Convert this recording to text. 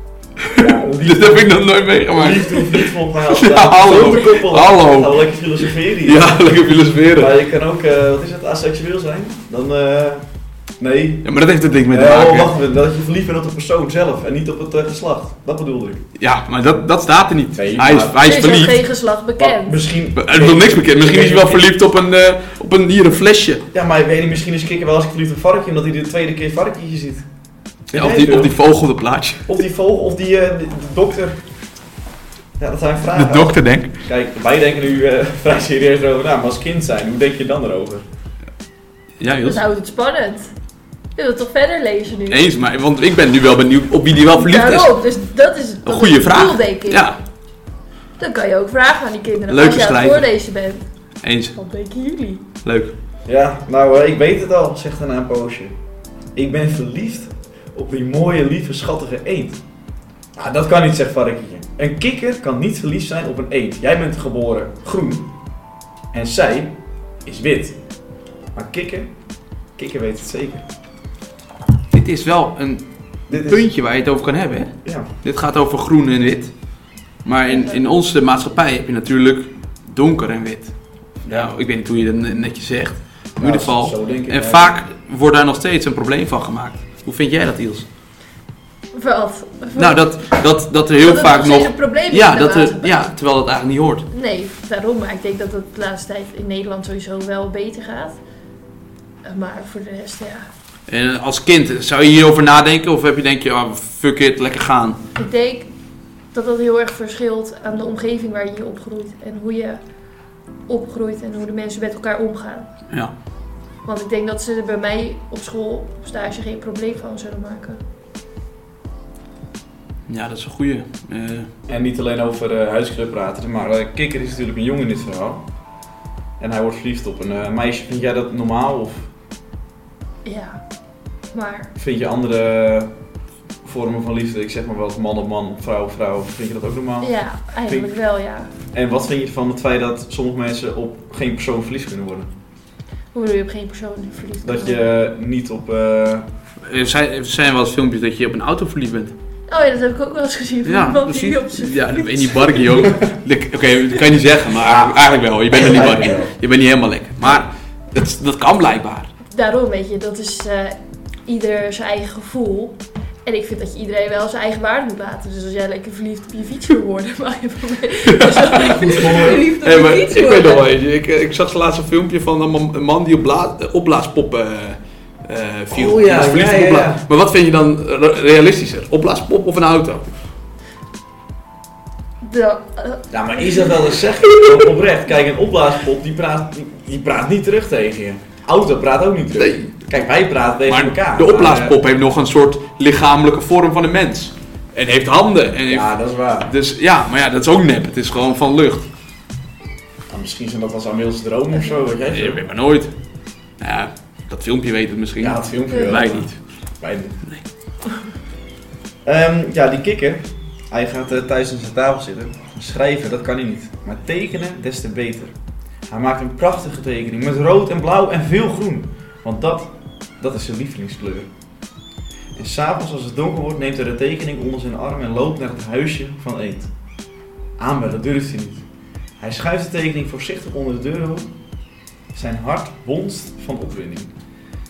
Ja, Dat heb ik nog nooit meegemaakt. Liefde hoeft niet volgens mij altijd Ja, aan hallo. persoon te koppelen. Hallo. Nou, lekker filosoferen hier. Ja, lekker filosoferen. Maar je kan ook, eh, wat is het, asexueel zijn? Dan, eh, nee, Ja, maar dat heeft het ding mee te Eh, oh, maken. wacht even, dat je verliefd bent op de persoon zelf en niet op het eh, geslacht. Dat bedoelde ik. Ja, maar dat, dat staat er niet. Nee, Hij is, maar- hij is Er is ook verliefd. geen geslacht Maar bekend. misschien. Er is nog niks bekend. Misschien is hij wel verliefd op een, eh, op een, hier een flesje. Ja, maar ik weet niet, misschien is Kikker wel eens verliefd op varkje, omdat hij de tweede keer varkentje ziet. Ja, op, die, op die vogel op dat plaatje. Of die vogel, of die eh, de, de dokter. Ja, dat zijn vragen. De dokter, denk ik. Kijk, wij denken nu eh, vrij serieus erover na, maar als kind zijn, hoe denk je dan erover? Ja, Dat Dus houdt het spannend. Je wilt toch verder lezen nu? Eens, maar, want ik ben nu wel benieuwd op wie die wel verliefd is. Daarop, dus dat is dat is goede het vraag. doel, denk ik. Ja, Dan kan je ook vragen aan die kinderen Leuke als je aan het schrijver. voorlezen bent. eens. Wat denken jullie? Leuk. Ja, nou, eh, ik weet het al, zegt hij na een poosje. Ik ben verliefd op die mooie, lieve, schattige eend. Ah, dat kan niet, zegt varkentje. Een kikker kan niet verliefd zijn op een eend. Jij bent geboren groen. En zij is wit. Maar kikker, kikker weet het zeker. Dit is wel een Dit is- puntje waar je het over kan hebben. Hè? Ja, Dit gaat over groen en wit. Maar in, in onze maatschappij heb je natuurlijk donker en wit. Nou, ik weet niet hoe je dat netjes zegt. In ieder geval. Nou, zo denk ik En wel. vaak wordt daar nog steeds een probleem van gemaakt. Hoe vind jij dat, Iels? Wat? Nou, dat, dat, dat er heel vaak nog... Een probleem Ja, is met dat de er, waterbuis. ja, terwijl dat eigenlijk niet hoort. Nee, daarom. Maar ik denk dat het de laatste tijd in Nederland sowieso wel beter gaat. Eh, Maar voor de rest, ja. En als kind, zou je hierover nadenken? Of heb je denk je, ah, fuck it, lekker gaan? Ik denk dat dat heel erg verschilt aan de omgeving waar je je opgroeit. En hoe je opgroeit en hoe de mensen met elkaar omgaan. Ja. Want ik denk dat ze er bij mij op school, op stage, geen probleem van zullen maken. ja, dat is een goeie. Eh, En niet alleen over eh huisclub praten, maar eh, Kikker is natuurlijk een jongen in dit verhaal. En hij wordt verliefd op een eh, meisje. Vind jij dat normaal of Ja, maar vind je andere vormen van liefde, ik zeg maar wel eens man op man, vrouw op vrouw, vind je dat ook normaal? ja, eigenlijk wel ja. En wat vind je van het feit dat sommige mensen op geen persoon verliefd kunnen worden? Hoe bedoel je op geen persoon verliefd Dat worden? je niet op... eh, Er zijn, er zijn wel eens filmpjes dat je op een auto verliefd bent. Oh ja, dat heb ik ook wel eens gezien van Ja, iemand die op precies. zijn Ja, in fiets- die barkie ook. Lik- Oké, dat kan je niet zeggen, maar eigenlijk- eigenlijk wel. Je bent in die barkie. Je bent niet helemaal lekker. Maar dat, is- dat kan blijkbaar. Daarom, weet je, dat is eh, ieder zijn eigen gevoel. En ik vind dat je iedereen wel zijn eigen waarde moet laten. Dus als jij lekker verliefd op je fiets wil worden, mag je voor mij dus wel lekker verliefd op Hey, je maar ik fiets weet nog worden. wel eentje. Ik, eh, ik zag laatst een filmpje van een man, een man die op bla- eh, opblaaspoppen eh, eh, viel. Oh ja, Die was verliefd ja, op ja, opbla- ja. Maar wat vind je dan re- realistischer? Opblaaspop of een auto? Da- eh, Ja, maar is dat wel eens zeggen? Oprecht, kijk, een opblaaspop die praat, die, die praat niet terug tegen je. Auto praat ook niet terug. Nee. Kijk, wij praten tegen Maar elkaar. eh, de maar, opblaaspop heeft nog een soort lichamelijke vorm van een mens. En heeft handen. En eh, heeft, ja, dat is waar. Dus ja, maar ja, dat is ook nep. Het is gewoon van lucht. Nou, misschien zijn dat wel Samuels droom of zo, wat jij Je veel. weet maar nooit. Nou ja, dat filmpje weet het misschien. Ja, het filmpje Nee. wel. Wij niet. Wij niet. Ehm, ja, die kikker, hij gaat eh, thuis aan zijn tafel zitten. Schrijven, dat kan hij niet. Maar tekenen, des te beter. Hij maakt een prachtige tekening met rood en blauw en veel groen. Want dat, dat is zijn lievelingskleur. En s'avonds als het donker wordt, neemt hij de tekening onder zijn arm en loopt naar het huisje van Eend. Aanbellen durft hij niet. Hij schuift de tekening voorzichtig onder de deur op. Zijn hart bonst van opwinding.